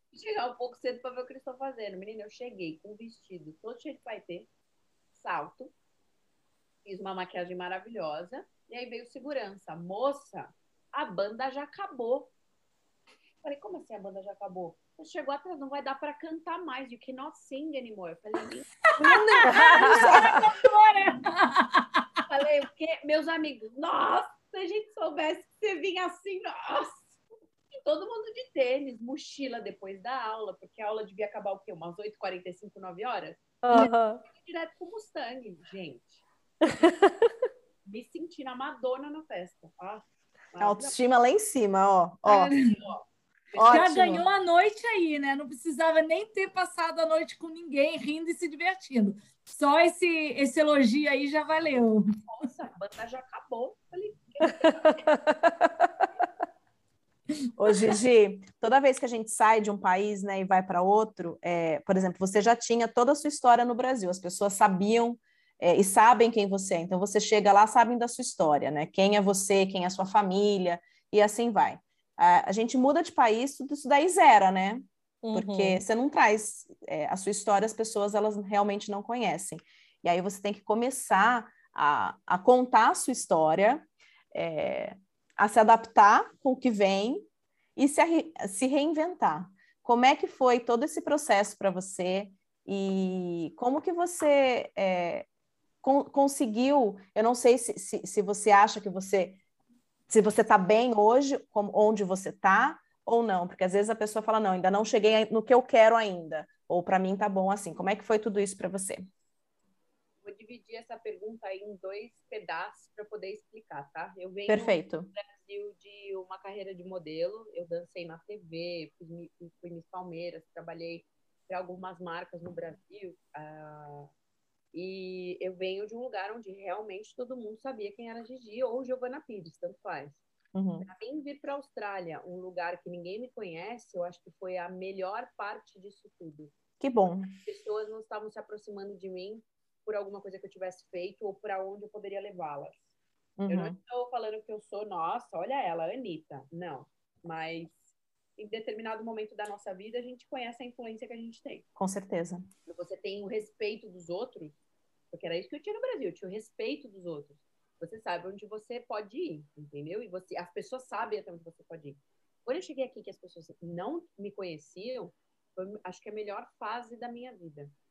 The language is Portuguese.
chegar um pouco cedo para ver o que eles estão fazendo. Menina, eu cheguei com vestido todo cheio de paetê, salto, fiz uma maquiagem maravilhosa, e aí veio segurança. Moça, a banda já acabou. Falei, como assim a banda já acabou? Você chegou atrás, não vai dar para cantar mais. You cannot sing anymore. Eu falei, "Nem Falei, o quê? Meus amigos, nossa, se a gente soubesse que você vinha assim, nossa. E todo mundo de tênis, mochila depois da aula, porque a aula devia acabar o quê? Umas 8h45, 9 horas? Aham. Direto com o Mustang, gente. Me senti na Madonna na festa. Ah, Autoestima lá em cima, ó. ó. Já Ótimo. ganhou a noite aí, né? Não precisava nem ter passado a noite com ninguém, rindo e se divertindo. Só esse, esse elogio aí já valeu. nossa, a banda já acabou. Falei, Ô, Gigi, toda vez que a gente sai de um país né, e vai para outro, é, por exemplo, você já tinha toda a sua história no Brasil, as pessoas sabiam é, e sabem quem você é, então você chega lá, sabem da sua história, né? Quem é você, quem é a sua família, e assim vai. A, a gente muda de país, tudo isso daí zera, né? Porque Uhum. você não traz é, a sua história, as pessoas elas realmente não conhecem. E aí você tem que começar a, a contar a sua história, é, a se adaptar com o que vem e se, se reinventar. Como é que foi todo esse processo para você e como que você é, con- conseguiu? Eu não sei se, se, se você acha que você se você está bem hoje, como, onde você está, ou não, porque às vezes a pessoa fala, não, ainda não cheguei no que eu quero ainda, ou para mim tá bom assim. Como é que foi tudo isso para você? Vou dividir essa pergunta aí em dois pedaços para poder explicar, tá? Eu venho Perfeito. Brasil de uma carreira de modelo. Eu dancei na TV, fui, fui Miss Palmeiras, trabalhei para algumas marcas no Brasil. ah, e eu venho de um lugar onde realmente todo mundo sabia quem era Gigi ou Giovanna Pires, tanto faz. Uhum. Para mim, vir para a Austrália, um lugar que ninguém me conhece, eu acho que foi a melhor parte disso tudo. Que bom. As pessoas não estavam se aproximando de mim por alguma coisa que eu tivesse feito ou para onde eu poderia levá-las. Eu não Uhum. estou falando que eu sou, nossa, olha ela, Anitta. Não. Mas em determinado momento da nossa vida, a gente conhece a influência que a gente tem. Com certeza. Quando você tem o respeito dos outros, porque era isso que eu tinha no Brasil, eu tinha o respeito dos outros. Você sabe onde você pode ir, entendeu? E você, as pessoas sabem até onde você pode ir. Quando eu cheguei aqui, que as pessoas não me conheciam, foi, acho que a melhor fase da minha vida.